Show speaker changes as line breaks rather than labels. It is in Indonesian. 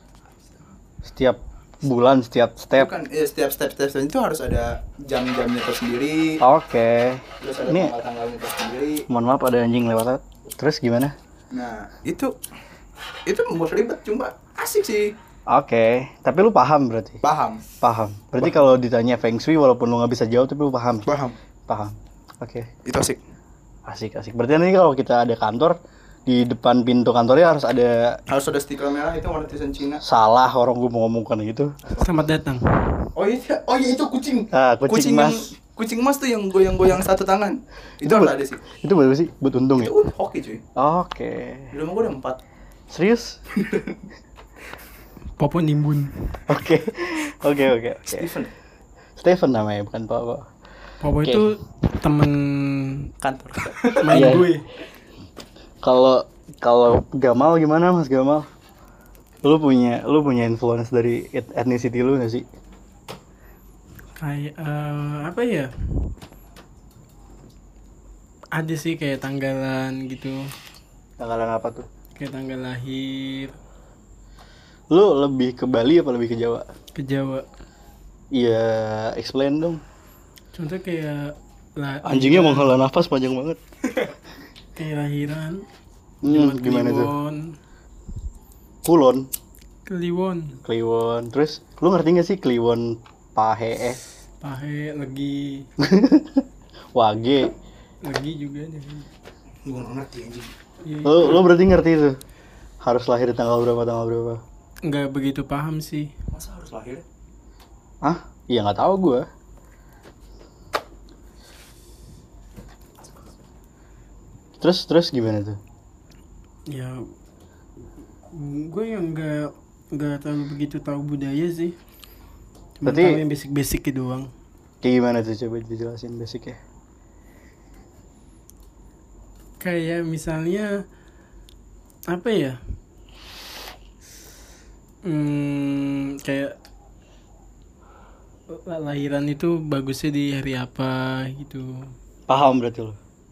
setiap bulan setiap step
bukan ya setiap step step step itu harus ada jam-jamnya tersendiri
oke
terus ada
Oh. ini
tanggal-tanggalnya tersendiri
mohon maaf ada anjing lewat terus gimana
nah itu itu membuat ribet cuma asik sih
oke tapi lu paham berarti
paham
paham berarti kalau ditanya feng shui walaupun lu nggak bisa jawab tapi lu paham ya?
paham
paham oke
itu asik
asik asik berarti nanti kalau kita ada kantor di depan pintu kantornya harus ada
harus ada stiker merah itu warna tulisan Cina
salah orang gue mau ngomongkan gitu
Selamat datang.
oh iya oh iya itu kucing
Ah, kucing
yang-
mas.
kucing mas tuh yang goyang-goyang satu tangan itu,
buat-
harus ada sih
itu buat apa sih buat untung ya
itu
oke
hoki cuy di rumah gua ada empat
serius
Popo nimbun.
oke oke oke oke
Steven
Stephen namanya bukan Papa
Popo
Oke.
itu temen
kantor
main
Iya.
gue.
kalau kalau Gamal gimana Mas Gamal lu punya lu punya influence dari et- ethnicity lu nggak sih
Kayak eh, apa ya? Ada sih kayak tanggalan gitu,
tanggalan apa tuh
kayak tanggal lahir
lu lebih ke Bali apa lebih ke Jawa
ke Jawa.
Iya, explain dong.
Contoh kayak la-
Anjingnya menghela nafas panjang banget.
kayak lahiran
Hmm,
Jumat
gimana tuh?
Kliwon.
Kulon,
Kliwon,
Kliwon. Terus lu ngerti gak sih Kliwon pahe eh
pahe legi,
wage?
legi juga deh.
gua nggak ngerti anjing
Ya,
Lu lu berarti ngerti tuh. Harus lahir di tanggal berapa tanggal berapa?
nggak begitu paham sih.
masa harus lahir
Ah, iya nggak tahu gua. Terus terus gimana tuh?
Ya, gue yang nggak nggak tahu begitu tahu budaya sih. Cuma
Berarti-
tahu yang basic-basic gitu doang.
Kayak gimana tuh coba dijelasin basicnya
kayak misalnya apa ya hmm, kayak la- lahiran itu bagusnya di hari apa gitu
Paham berarti lu.